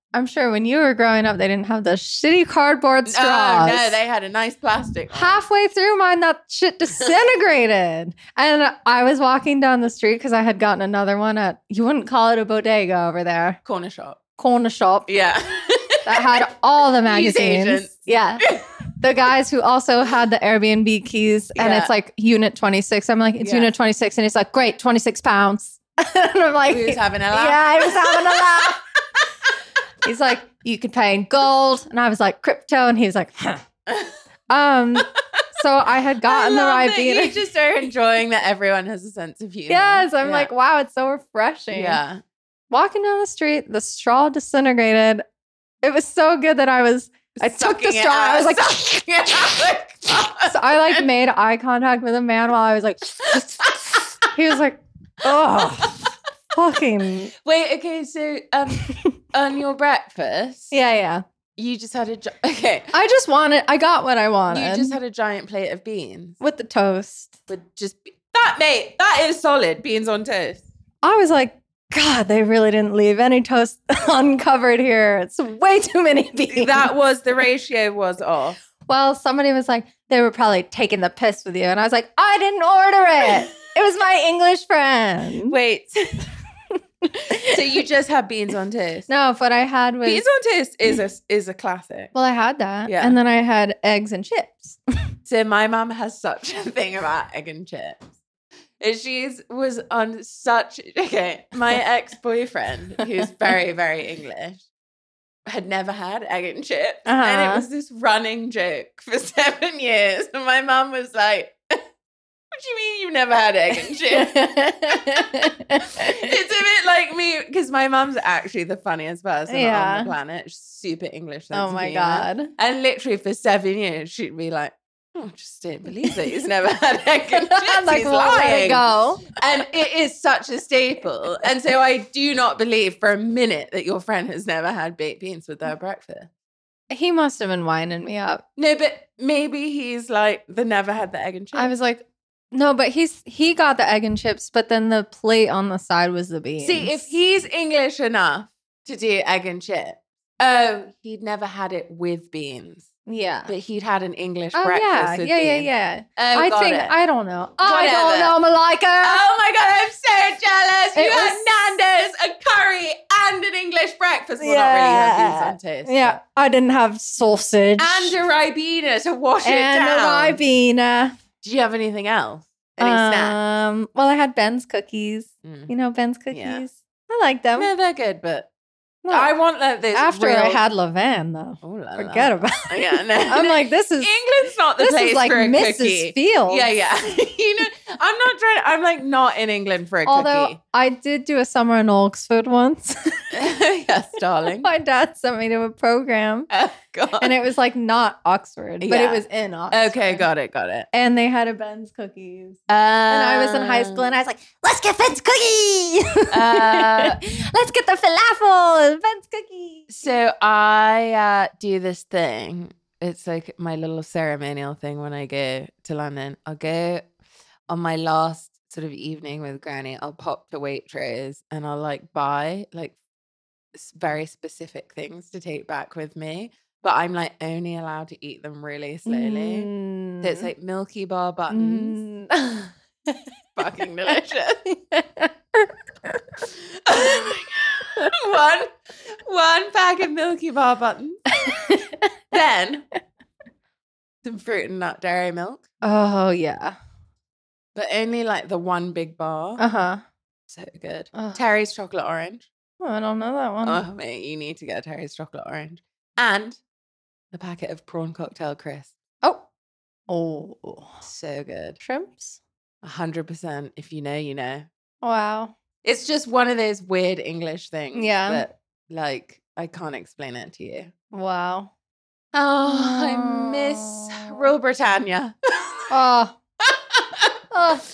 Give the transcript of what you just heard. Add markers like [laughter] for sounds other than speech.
I'm sure when you were growing up, they didn't have the shitty cardboard Oh, straws. no, they had a nice plastic. one. Halfway through mine, that shit disintegrated. [laughs] and I was walking down the street because I had gotten another one at, you wouldn't call it a bodega over there, corner shop. corner shop Yeah. [laughs] that had all the These magazines. agents. [laughs] Yeah. The guys who also had the Airbnb keys and Yeah. it's like unit 26. I'm like, it's Yeah. unit 26. And he's like, great, 26 pounds. [laughs] and I'm like, we was having a laugh. Yeah, I was having a [laughs] laugh. He's like, you could pay in gold. And I was like, crypto. And he was like, huh. Um, so I had gotten [laughs] the I love that [laughs] Ribena. You just [laughs] are enjoying that everyone has a sense of humor. yes, I'm Yeah. like, wow, it's so refreshing. yeah. walking down the street, the straw disintegrated. It was so good that I was I took Sucking the it straw, I out, was like- sucking it out. [laughs] so [laughs] I like made eye contact with a man while I was like he was like, [laughs] oh fucking Wait, okay, so um, on your breakfast, Yeah, yeah. you just had a gi- okay. I just wanted I got what I wanted. You just had a giant plate of beans with the toast. with just be- that, mate. That is solid beans on [laughs] toast. I was like, God, they really didn't leave any toast [laughs] uncovered here. It's way too many [laughs] beans. That was the ratio was off. well, somebody was like, they were probably taking the piss with you. And I was like, I didn't order [laughs] it. It was my English friend. [laughs] Wait, so you just had beans on toast? No, what I had was, beans on toast is a is a classic. well, I had that. Yeah. And then I had eggs [laughs] and chips. So my mum has such a thing about egg and chips. And She's was on such okay. My ex boyfriend, who's [laughs] very very English, had never had egg and chips, and Uh-huh. it was this running joke for [laughs] seven years. And my mum was like, [laughs] "What do you mean you've never had egg and chips?" [laughs] it's a bit like me because my mum's actually the funniest person on Yeah. the planet. She's super English. sense [laughs] oh of my humor. God. And literally for seven years, she'd be like, oh, I just didn't believe that he's never had egg and chips. I'm [laughs] like, he's well, let it lying. go. And it is such a staple. And so I do not believe for a minute that your friend has never had baked beans with their breakfast. He must have been winding me up. No, but maybe he's like the never had the egg and chips. I was like, no, but he's he got the egg and chips, but then the plate on the side was the beans. See, if he's English enough to do egg and chip, oh, he'd never had it with beans. yeah, But he'd had an English Uh oh breakfast yeah, with yeah, yeah, beans. yeah. Oh, I got think it. I don't know. I don't Whatever. know, Malika. Oh my god, I'm so jealous. It you was- had Nando's, a curry, and an English breakfast. Well, Yeah. not really, you had beans on toast. yeah, I didn't have sausage but- And a Ribena to wash it and down. a ribena. Do you have anything else? Any snack? Um, well, I had Ben's cookies. Mm. You know Ben's cookies. Yeah. I like them. No, they're good, but Look, I want like this. after real... I had Levan, though, Oh, la, la. forget about. it. Yeah, no. [laughs] I'm like, this is England's not the this place is like for a Mrs. cookie. Fields. Yeah, yeah. [laughs] you know, I'm not trying. I'm like not in England for a Although cookie. Mm-hmm. I did do a summer in [laughs] Oxford once. yes, darling. [laughs] My dad sent me to a program Oh, God. and it was like not Oxford, but Yeah. it was in Oxford. okay, got it, got it. And they had a Ben's cookies. Uh, And I was in high school [laughs] and I was like, let's get Ben's cookie. Uh, [laughs] let's get the falafel and Ben's cookie. So I uh, do this thing. It's like my little ceremonial thing when I go to London. I'll go on my last sort of evening with Granny. I'll pop to Waitrose and I'll like buy like s- very specific things to take back with me. But I'm like only allowed to eat them really slowly. So Mm-hmm. it's like Milky Bar buttons, Mm. fucking delicious. [laughs] Oh one one pack of Milky Bar buttons. then some fruit and nut dairy milk, [laughs] oh, yeah. but only like the one big bar. Uh huh. So good. Oh, Terry's chocolate orange. I don't know that one. Oh mate, you need to get a Terry's chocolate orange. And a packet of prawn cocktail crisp. Oh. Oh. So good. Shrimps? A hundred percent. If you know, you know. Wow. It's just one of those weird English things. Yeah. That, like I can't explain it to you. Wow. Oh, I miss Oh. Royal Britannia. Oh. oh.